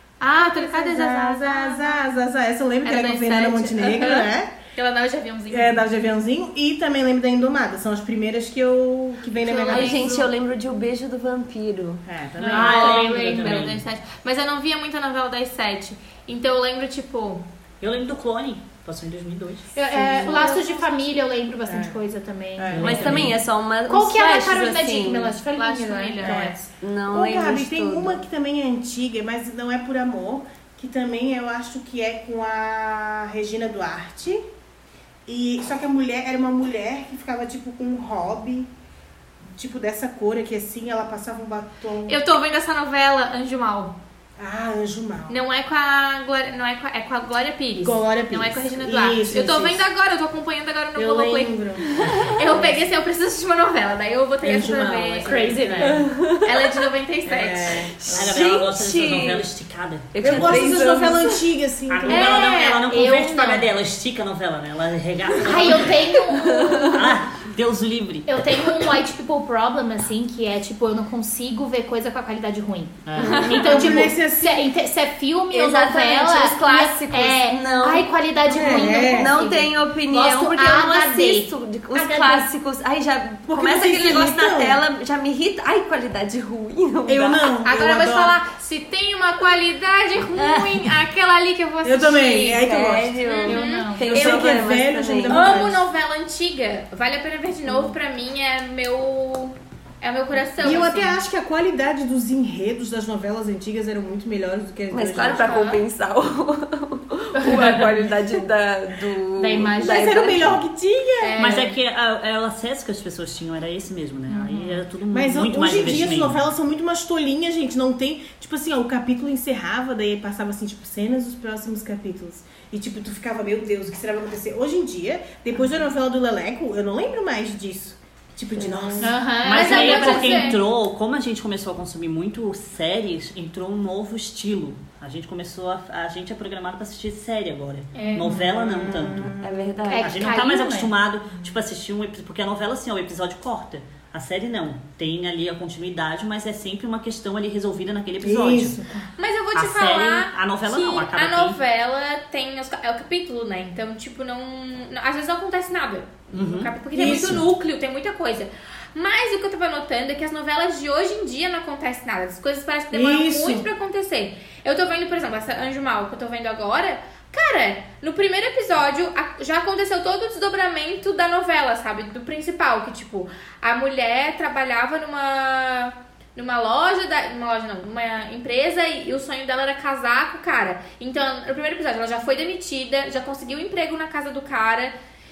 Ah, tô ligada, Zazá, Zazá. Zazá, Zazá. Essa eu lembro que Era era das com Fernanda sete. Montenegro, Aham. né? Ela não, eu já vi umzinho. É, da de aviãozinho. E também lembro da Indomada. São as primeiras que eu. que vem na Que minha eu Ai, memória. gente, eu lembro de O Beijo do Vampiro. É, também. Ah, Ah, eu lembro lembro também. das sete. Mas eu não via muita novela das sete. Então eu lembro, tipo. Eu lembro do clone, passou em 2002. Eu, é, Laços de Família, eu lembro bastante coisa também. É. Mas também é só uma. Qual uns que é a flashes, Carolina assim. Dickman? Laços de Tá Laços de Família, né? Família, Então, é. Não Ô, lembro Gabi, de tem tudo. uma que também é antiga, mas não é por amor, que também eu acho que é com a Regina Duarte. E só que a mulher era uma mulher que ficava tipo com um hobby, tipo dessa cor aqui assim, ela passava um batom. É. Eu tô vendo essa novela, Anjo Mal. Ah, anjo mal. Não é com a Glória. Não é com a, é com a Glória Pires. Glória Pires. Não é com a Regina Duarte. Isso, eu tô isso, vendo isso. agora, eu tô acompanhando agora no eu Globoplay. lembro. Eu peguei assim, eu preciso assistir uma novela. Daí eu botei essa Anjo pra Mal, ver. essa Crazy, né? Ela é de 97. assim. É. A Gabriela gosta Gente! dessa novela esticada. Eu, Eu tinha gosto três dessas anos. novelas antigas, assim. A também. É. novela não, ela não eu converte pra não. HD, ela estica a novela, né? Ela regaça. Ai, eu tenho, um, Ah, Deus livre. eu tenho um white people problem, assim, que é tipo, eu não consigo ver coisa com a qualidade ruim. Então, Eu tipo, comecei assim. se é, inte- se é filme Exatamente, ou novela, os clássicos, É, não. Ai, qualidade É, ruim, é. não Não consigo. tenho opinião, Gosto porque eu não HD. assisto de- os HD. clássicos. Ai, já começa vocês aquele se negócio na irritam. tela, já me irrita. Ai, qualidade ruim. Não Eu dá. não. Agora eu vou te adoro. É. falar, se tem uma qualidade ruim, aquela ali que eu vou assistir. Eu também, é aí que eu gosto. Sério? Eu não. Tem Eu sei que é problemas velho, também. gente, é muito- Amo novela antiga. Vale a pena ver de novo, pra mim é meu. É o meu coração. E eu assim. até acho que a qualidade dos enredos das novelas antigas eram muito melhores do que as Mas de claro, hoje. pra compensar o, o- a qualidade da, do, Da imagem. Mas era o melhor que tinha. Mas é que a- é o acesso que as pessoas tinham era esse mesmo, né? Aí era tudo Mas muito mais hoje em dia as investimento. novelas são muito mais tolinhas, gente. Não tem. Tipo assim, ó, o capítulo encerrava, daí passava assim, tipo, cenas dos próximos capítulos. E tipo, tu ficava, meu Deus, o que será que vai acontecer? Hoje em dia, depois da novela do Leleco, eu não lembro mais disso. Tipo, de nossa. Aham, Mas é aí é pra porque dizer. entrou, como a gente começou a consumir muito séries, entrou um novo estilo. A gente começou a. A gente é programado pra assistir série agora. Novela não tanto. É verdade. É a que gente não tá caiu, mais né? acostumado, tipo, assistir um episódio. Porque a novela, assim, ó, o episódio corta. A série não. Tem ali a continuidade, mas é sempre uma questão ali resolvida naquele episódio. Isso. Mas eu vou te A falar. série- a novela que não, a cada A tem. novela tem. os ca- é o capítulo, né? Então, tipo, não. não- às vezes não acontece nada. Uhum. no capítulo, Porque tem Isso. muito núcleo, tem muita coisa. Mas o que eu tava notando é que as novelas de hoje em dia não acontece nada. As coisas parecem que demoram Isso. muito pra acontecer. Eu tô vendo, por exemplo, essa Anjo Mal que eu tô vendo agora. Cara, no primeiro episódio a- já aconteceu todo o desdobramento da novela, sabe? Do principal, que tipo, a mulher trabalhava numa numa loja, da, numa loja não, numa empresa e, e o sonho dela era casar com o cara. Então, no primeiro episódio ela já foi demitida, já conseguiu um emprego na casa do cara.